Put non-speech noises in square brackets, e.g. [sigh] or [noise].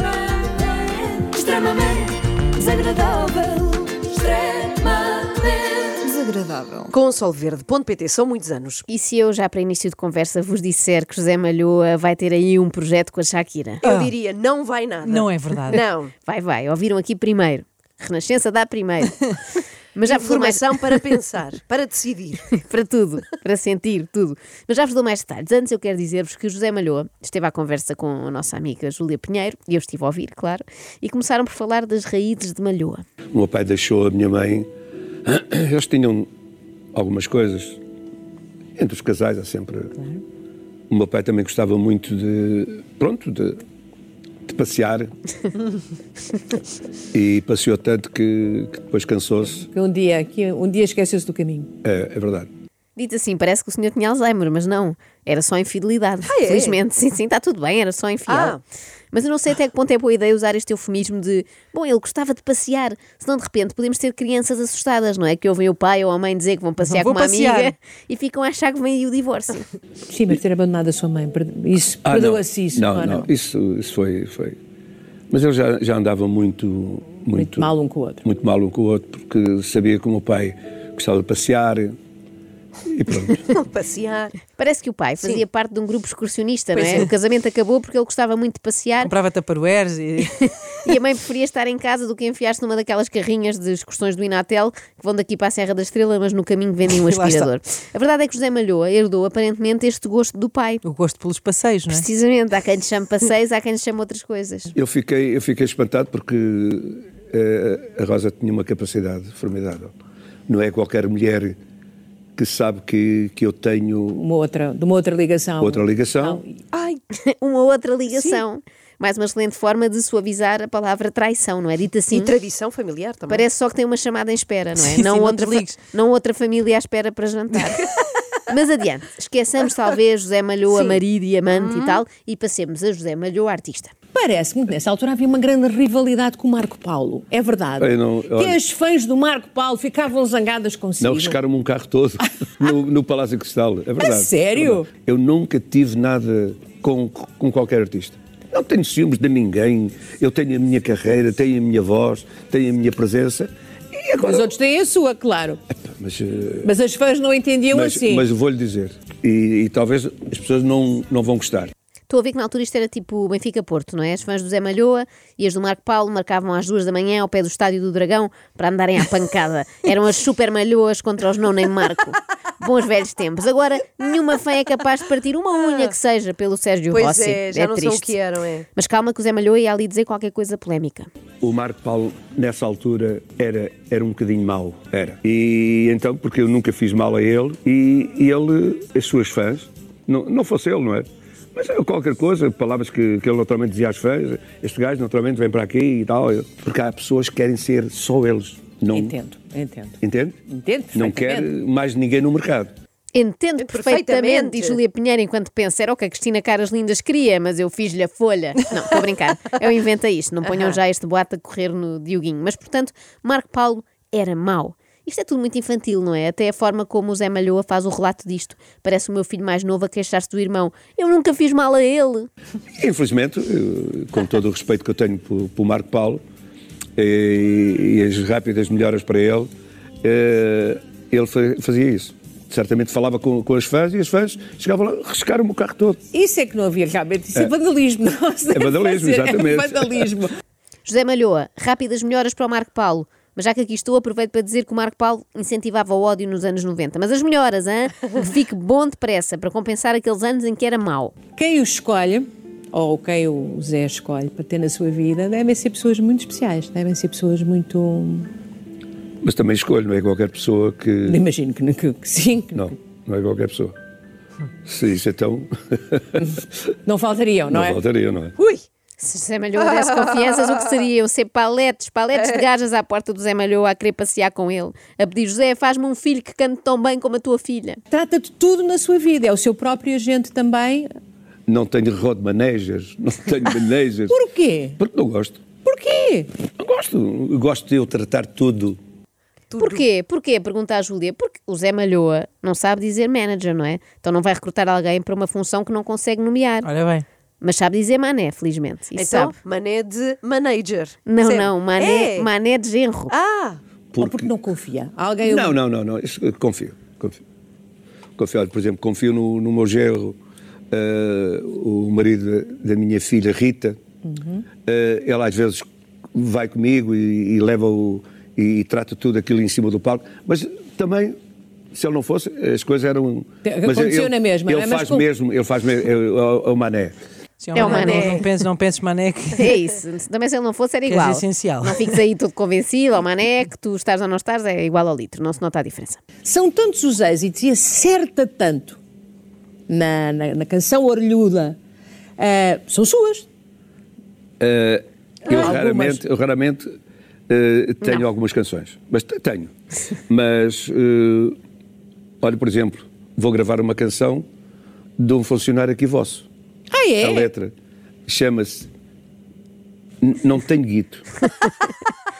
desagradável. Extremamente desagradável. Com o solverde.pt são muitos anos. E se eu já para início de conversa vos disser que José Malhoa vai ter aí um projeto com a Shakira? Eu diria, não vai nada. Ah. Não é verdade. Não. Vai, vai, ouviram aqui primeiro. Renascença dá primeiro. Mas é. já vos dou mais Informação para pensar, para decidir. [laughs] [laughs] para tudo, para sentir tudo. Mas já vos dou mais detalhes. Antes eu quero dizer-vos que o José Malhoa esteve à conversa com a nossa amiga Júlia Pinheiro, e eu estive a ouvir, claro, e começaram por falar das raízes de Malhoa. O meu pai deixou a minha mãe. Eles tinham algumas coisas. Entre os casais há sempre. O meu pai também gostava muito de. Pronto, de, de [laughs] passear. e passeou tanto que, que depois cansou-se. Que um dia, que um dia esqueceu-se do caminho. É, é verdade. Dito assim, parece que o senhor tinha Alzheimer, mas não. Era só infidelidade. Ah, é? Felizmente, [laughs] sim, sim, está tudo bem, era só infiel. Ah. Mas eu não sei até que ponto é boa ideia usar este eufemismo de bom, ele gostava de passear, senão de repente podemos ter crianças assustadas, não é? Que ouvem o pai ou a mãe dizer que vão passear Vou com uma passear. amiga [laughs] e ficam a achar que vem aí o divórcio. Sim, mas ter abandonado a sua mãe. perde- Isso, Ah, perdoa-se isso. Não, ou não, Isso, isso foi, foi. Mas eles já, já andavam muito, muito. Muito mal um com o outro. Muito mal um com o outro, porque sabia que o meu pai gostava de passear. E pronto. Passear. Parece que o pai fazia parte de um grupo excursionista, não é? O casamento acabou porque ele gostava muito de passear Comprava taparueres e. [laughs] e a mãe preferia estar em casa do que enfiar-se numa daquelas carrinhas de excursões do Inatel que vão daqui para a Serra da Estrela, mas no caminho vendem um [laughs] E lá está. aspirador. A verdade é que José Malhoa herdou aparentemente este gosto do pai. O gosto pelos passeios, não é? Precisamente, há quem lhe chame passeios, há quem lhe chame outras coisas. [laughs] Eu fiquei, eu fiquei espantado porque eh, a Rosa tinha uma capacidade formidável. Não é qualquer mulher que sabe que, que eu tenho Uma outra, de uma outra ligação. outra ligação. Ai, Uma outra ligação. Mais uma excelente forma de suavizar a palavra traição, não é? Dito assim. E Hum. tradição familiar também. Parece só que tem uma chamada em espera, não é? Sim, não, sim, não outra fa- desligues. não outra família à espera para [laughs] jantar. Mas adiante, esqueçamos talvez José Malhoa, marido e amante Hum. e tal, e passemos a José Malhoa, artista. Parece-me que nessa altura havia uma grande rivalidade com o Marco Paulo. É verdade. Eu não- que olha- as fãs do Marco Paulo ficavam zangadas consigo. Não, riscaram-me um carro [laughs] todo no, no Palácio Cristal. É verdade. sério? É verdade. Eu nunca tive nada com, com qualquer artista. Não tenho ciúmes de ninguém. Eu tenho a minha carreira, tenho a minha voz, tenho a minha presença. E agora... Os outros têm a sua, claro. Mas, eh, Mas as fãs não entendiam mas, assim. mas vou-lhe dizer, e, e talvez as pessoas não, não vão gostar. Estou a ver que na altura isto era tipo Benfica-Porto, não é? As fãs do Zé Malhoa e as do Marco Paulo marcavam às duas da manhã ao pé do Estádio do Dragão para andarem à [laughs] pancada. Eram as super malhoas contra os não nem Marco. Bons velhos tempos. Agora, nenhuma fã é capaz de partir uma unha que seja pelo Sérgio Pois Rossi. é, já não são triste. o que eram, é. Mas calma que o Zé Malhoa ia ali dizer qualquer coisa polémica. O Marco Paulo, nessa altura, era, era um bocadinho mau. Era. E então, porque eu nunca fiz mal a ele, e, e ele, as suas fãs, não, não fosse ele, não é? Mas era qualquer coisa, palavras que, que ele naturalmente dizia às fãs, este gajo naturalmente vem para aqui e tal. Porque há pessoas que querem ser só eles. Não, Entendo, entendo. Entende? Entendo Não quer perfeitamente. mais ninguém no mercado. Entendo perfeitamente. Perfeitamente. E Julia Pinheiro, enquanto pensa, era o que a Cristina Caras Lindas queria, mas eu fiz-lhe a folha. Não, estou a brincar. Eu inventei isto. Não ponham já este boato a correr no Dioguinho. Mas, portanto, Marco Paulo era mau. Isto é tudo muito infantil, não é? Até a forma como o Zé Malhoa faz o relato disto. Parece o meu filho mais novo a queixar-se do irmão. Eu nunca fiz mal a ele. Infelizmente, eu, com todo o respeito que eu tenho por, por Marco Paulo eh, e, e as rápidas melhoras para ele, eh, ele fa- fazia isso. Certamente falava com, com as fãs e as fãs chegavam lá, riscaram-me o carro todo. Isso é que não havia realmente. Isso é, vandalismo. Não, É [laughs] vandalismo, exatamente. É vandalismo. José Malhoa, rápidas melhoras para o Marco Paulo. Mas já que aqui estou, aproveito para dizer que o Marco Paulo incentivava o ódio nos anos 90. Mas as melhoras, hã? Que fique bom depressa, para compensar aqueles anos em que era mau. Quem o escolhe, ou quem o Zé escolhe para ter na sua vida, devem ser pessoas muito especiais, devem ser pessoas muito. Mas também escolho, não é qualquer pessoa que. Imagino que, que, que sim, que não. Não, não é qualquer pessoa. Se isso [laughs] então. faltariam, não, não é? voltaria, não é? Ui! Se Zé Malhoa desse confianças, o que seriam? Ser paletes, paletes É. de gajas à porta do Zé Malhoa a querer passear com ele. A pedir, José, faz-me um filho que cante tão bem como a tua filha. Trata de tudo na sua vida, é o seu próprio agente também. Não tenho road managers, não tenho managers. Porquê? Porque não gosto. Porquê? Não gosto. Gosto de eu tratar tudo. Tudo. Porquê? Porquê? Pergunta a Júlia. Porque o Zé Malhoa não sabe dizer manager, não é? Então não vai recrutar alguém para uma função que não consegue nomear. Olha bem. Mas sabe dizer mané, felizmente. Isso Então, sabe. mané de manager. Não, Percebe? não, mané, É. mané de genro. Ah, Ou porque não confia. Alguém Não, não, não, não. Isso, eu confio, confio. Confio, Olha, por exemplo, confio no, no meu genro, eh, o marido da, da minha filha Rita. Uhum. Eh, ela às vezes vai comigo e, e leva o e, e trata tudo aquilo em cima do palco. Mas também, se ele não fosse, as coisas eram. Te- aconteceu ele, na mesma, Ele não é? Mas faz com- mesmo, ele faz mesmo. É, é, é o mané. Sim, É o não- Mané. Não, não penses, não penses, Mané, que É isso. Também se ele não fosse, era Que é igual. essencial. Não fiques aí todo convencido, ao mané, que tu estás ou não estás, é igual ao litro, não se nota a diferença. São tantos os êxitos e acerta tanto na, na, na canção orelhuda. Ah, são suas. Eh, eu, Algumas. raramente, eu raramente eh, tenho Não. algumas canções, mas te- [laughs] tenho. mas, eh, olha, por exemplo, vou gravar uma canção de um funcionário aqui vosso. Ah, é? A letra chama-se N- Não Tenho [laughs] Guito.